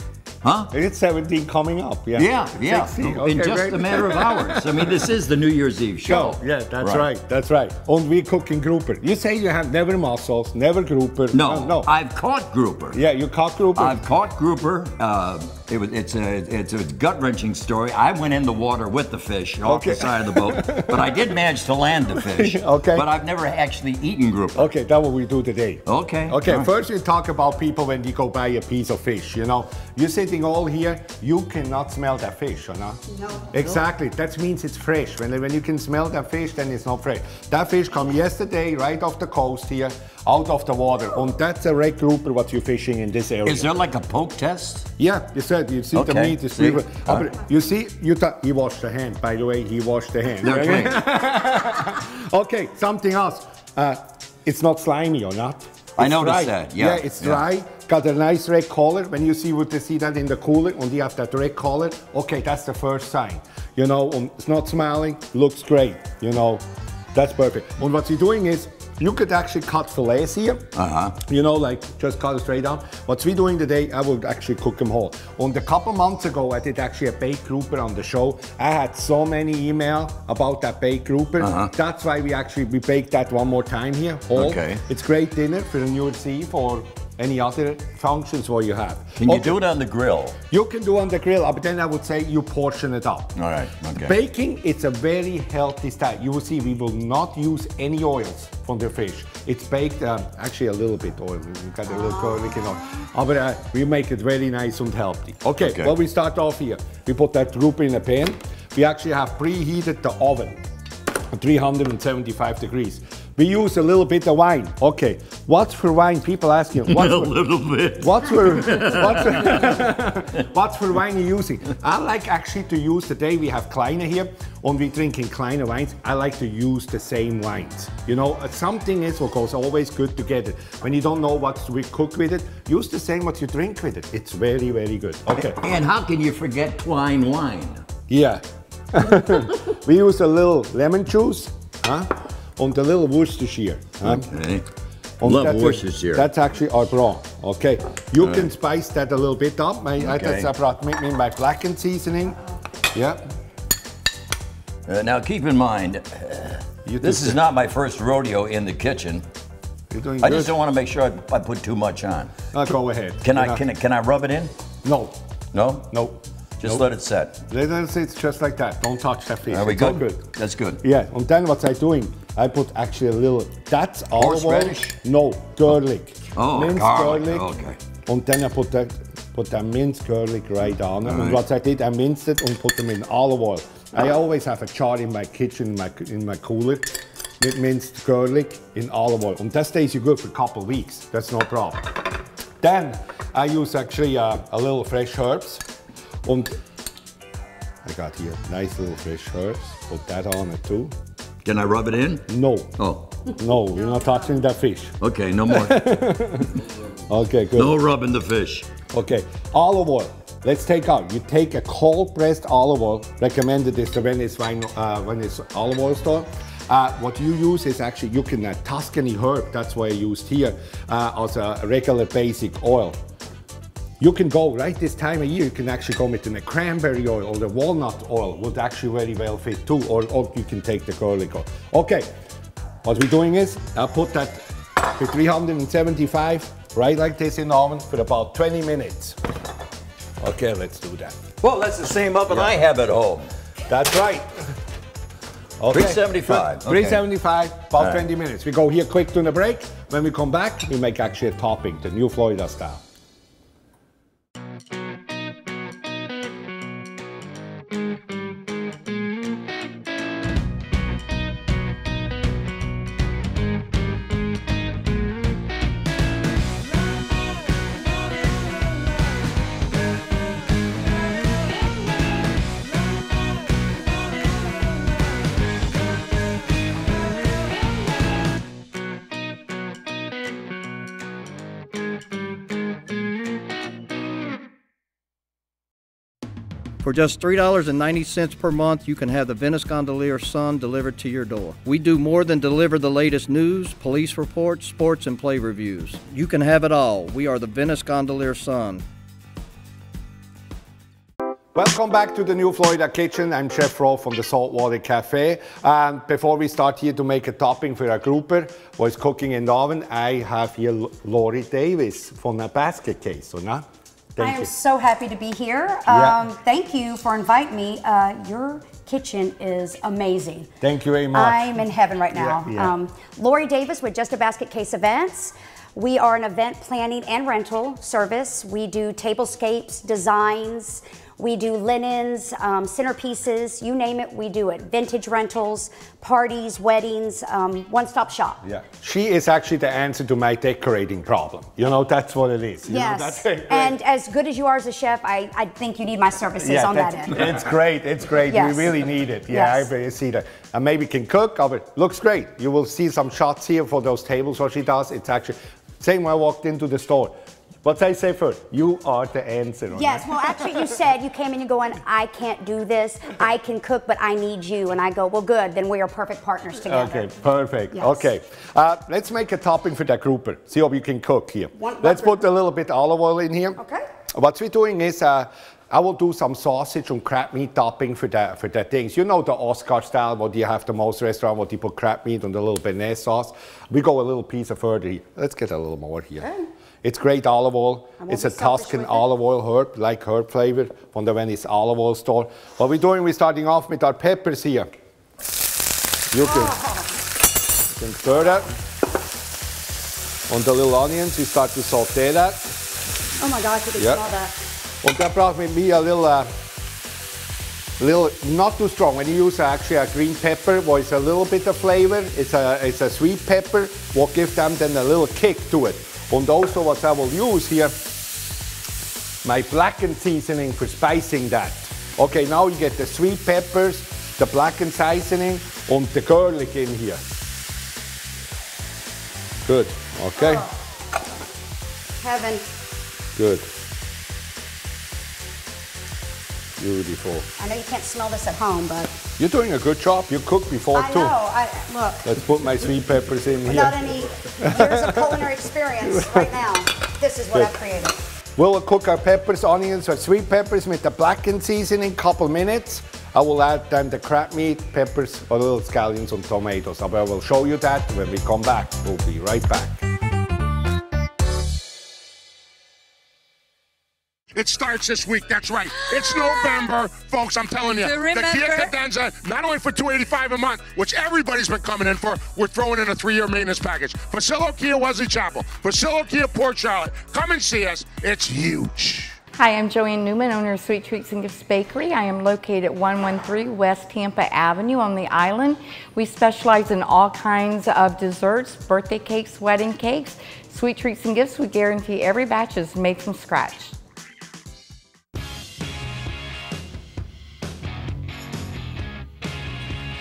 Huh? It's 17 coming up, yeah. Yeah, yeah. 16. In Okay, just great. a matter of hours. I mean, this is the New Year's Eve show. Show. Yeah, that's right. That's right. And we cooking grouper. You say you have never mussels, never grouper. No, no. I've caught grouper. yeah, you caught grouper. I've caught grouper. Uh, it was, it's a it's a gut wrenching story. I went in the water with the fish off Okay. the side of the boat, but I did manage to land the fish. Okay. But I've never actually eaten grouper. Okay, that's what we do today. Okay. Okay, All right. first we talk about people when you go buy a piece of fish. You know, you're sitting all here, you cannot smell that fish, or not? No. Exactly. That means it's fresh. When, when you can smell that fish, then it's not fresh. That fish come yesterday right off the coast here, out of the water. And that's a red grouper what you're fishing in this area. Is there like a poke test? Yeah, you said you see the meat is see? really. Huh? you see, you thought he washed the hand. By the way, he washed the hand. They're okay, something else. Uh, it's not slimy or not. I It's noticed dry. that, yeah, it's yeah. dry. Got a nice red color. When you see what they see that in the cooler, and you have that red color. Okay, that's the first sign. You know, um, it's not smiling. Looks great. You know, that's perfect. And what you're doing is. You could actually cut fillets here. Uh-huh. You know, like just cut it straight down. What we doing today, I will actually cook them whole. And a couple months ago, I did actually a baked grouper on the show. I had so many email about that baked grouper. Uh-huh. That's why we actually we baked that one more time here. Whole. Okay. It's great dinner for the New Year's Eve or any other functions what you have. Can you Okay. do it on the grill? You can do on the grill, but then I would say you portion it up. All right. Okay. Baking, it's a very healthy style. You will see we will not use any oils from the fish. It's baked, um, actually a little bit oil. We got a little garlic and all. Uh, but uh, we make it very nice and healthy. Okay, Okay. well we start off here. We put that grouper in a pan. We actually have preheated the oven at 375 degrees. We use a little bit of wine. Okay, what's for wine? People ask you, what's a for, little bit. What's for what's for, what's for wine you using? I like actually to use today we have Kleiner here, and we drinking Kleiner wines. I like to use the same wines. You know, uh, something is what goes always good together. When you don't know what we cook with it, use the same what you drink with it. It's very very good. Okay. And how can you forget Twine wine? Yeah. we use a little lemon juice, huh? And a little Worcestershire. Huh? Okay. And Love Worcestershire. That's actually our brawn. Okay. You can spice that a little bit up. My, I, Okay. that's I brought me, me my blackened seasoning. Yeah. Uh, now keep in mind, You this is not my first rodeo in the kitchen. I good. just don't want to make sure I, I put too much on. Uh, go ahead. Can You're I not- can I, can I rub it in? No. No. No. Just Nope. let it set. Let it sit just like that. Don't touch that fish. Are we It's all good? That's good. Yeah, and then what I'm doing, I put actually a little, that's olive oil. No, garlic. Oh, minced garlic, okay. And then I put that, put that minced garlic right on it. And what I did, I minced it and put them in olive oil. I always have a jar in my kitchen, in my, in my cooler, with minced garlic in olive oil. And that stays you good for a couple of weeks. That's no problem. Then I use actually uh, a little fresh herbs. And I got here nice little fresh herbs. Put that on it too. Can I rub it in? No. Oh, No, you're not touching that fish. okay, no more. Okay, good. no rubbing the fish. Okay, olive oil. Let's take out. You take a cold pressed olive oil. Recommended is the Venice wine, uh, Venice olive oil store. Uh, what you use is actually you can uh, Tuscany herb. That's why I used here uh, as a regular basic oil. You can go right this time of year. You can actually go with the cranberry oil or the walnut oil. Would actually very well fit too. Or, or you can take the garlic oil. Okay, what we're doing is I put that to 375 right like this in the oven for about 20 minutes. Okay, let's do that. Well, that's the same oven I have at home. That's right. Okay. 375, okay. 375, about right. 20 minutes. We go here quick to the break. When we come back, we make actually a topping, the new Florida style. For just $3.90 per month, you can have the Venice Gondolier Sun delivered to your door. We do more than deliver the latest news, police reports, sports, and play reviews. You can have it all. We are the Venice Gondolier Sun. Welcome back to the new Florida Kitchen. I'm Chef Rolf from the Saltwater Cafe. And before we start here to make a topping for our grouper, what's cooking in the oven, I have here Lori Davis from the basket case, so not? I Thank am you. so happy to be here. Yeah. Um, thank you for inviting me. Uh, your kitchen is amazing. Thank you very much. I'm in heaven right now. Yeah, yeah. Um, Lori Davis with Just a Basket Case Events. We are an event planning and rental service. We do tablescapes, designs, we do linens, um, centerpieces, you name it, we do it. Vintage rentals, parties, weddings, um, one stop shop. Yeah. She is actually the answer to my decorating problem. You know, that's what it is. You know, Yes. that's it. and as good as you are as a chef, I, I think you need my services on that end. It's great. It's great. Yes. We really need it. Yeah, Yes. I really see that. And maybe can cook. Of it looks great. You will see some shots here for those tables. What she does. It's actually same when I walked into the store. What I say first? You are the answer. Yes, that. well, actually, you said you came in and going, I can't do this. I can cook, but I need you. And I go, well, good. Then we are perfect partners together. Okay, perfect. Yes. Okay, uh, let's make a topping for that grouper. See how you can cook here. One- let's one put a little bit olive oil in here. Okay. What we're doing is uh, I will do some sausage and crab meat topping for that for that things. You know the Oscar style, what you have the most restaurant, what you put crab meat and a little bearnaise sauce. We go a little piece of further. here. Let's get a little more here. Okay. It's great olive oil. It's a Tuscan olive oil herb, like herb flavor from the Venice olive oil store. What we're doing, we're starting off with our peppers here. You can, you can stir that. On the little onions, you start to saute that. Oh my gosh, you can Yeah. smell that. And that brought me a little, uh, little, not too strong. When you use actually a green pepper, well, it's a little bit of flavor. It's a, it's a sweet pepper. Will give them then a little kick to it. And also what I will use here, my blackened seasoning for spicing that. Okay, now you get the sweet peppers, the blackened seasoning, and the garlic in here. Good. Okay. Oh. Heaven. Good. Beautiful. I know you can't smell this at home, but You're doing a good job. You cooked before I too. know. I, look, Let's put my sweet peppers in without here. any years of culinary experience right now, this is what Good. I've created. We'll cook our peppers, onions, or sweet peppers with the blackened seasoning, couple minutes. I will add then the crab meat, peppers, a little scallions and tomatoes. I will show you that when we come back. We'll be right back. It starts this week. That's right. It's November, folks. I'm telling you. So the Kia remember- Cadenza, not only for 285 a month, which everybody's been coming in for, we're throwing in a three-year maintenance package. Fuccillo Kia Wesley Chapel, Fuccillo Kia Port Charlotte. Come and see us. It's huge. Hi, I'm Joanne Newman, owner of Sweet Treats and Gifts Bakery. I am located at 113 West Tampa Avenue on the island. We specialize in all kinds of desserts, birthday cakes, wedding cakes. Sweet Treats and Gifts, we guarantee every batch is made from scratch.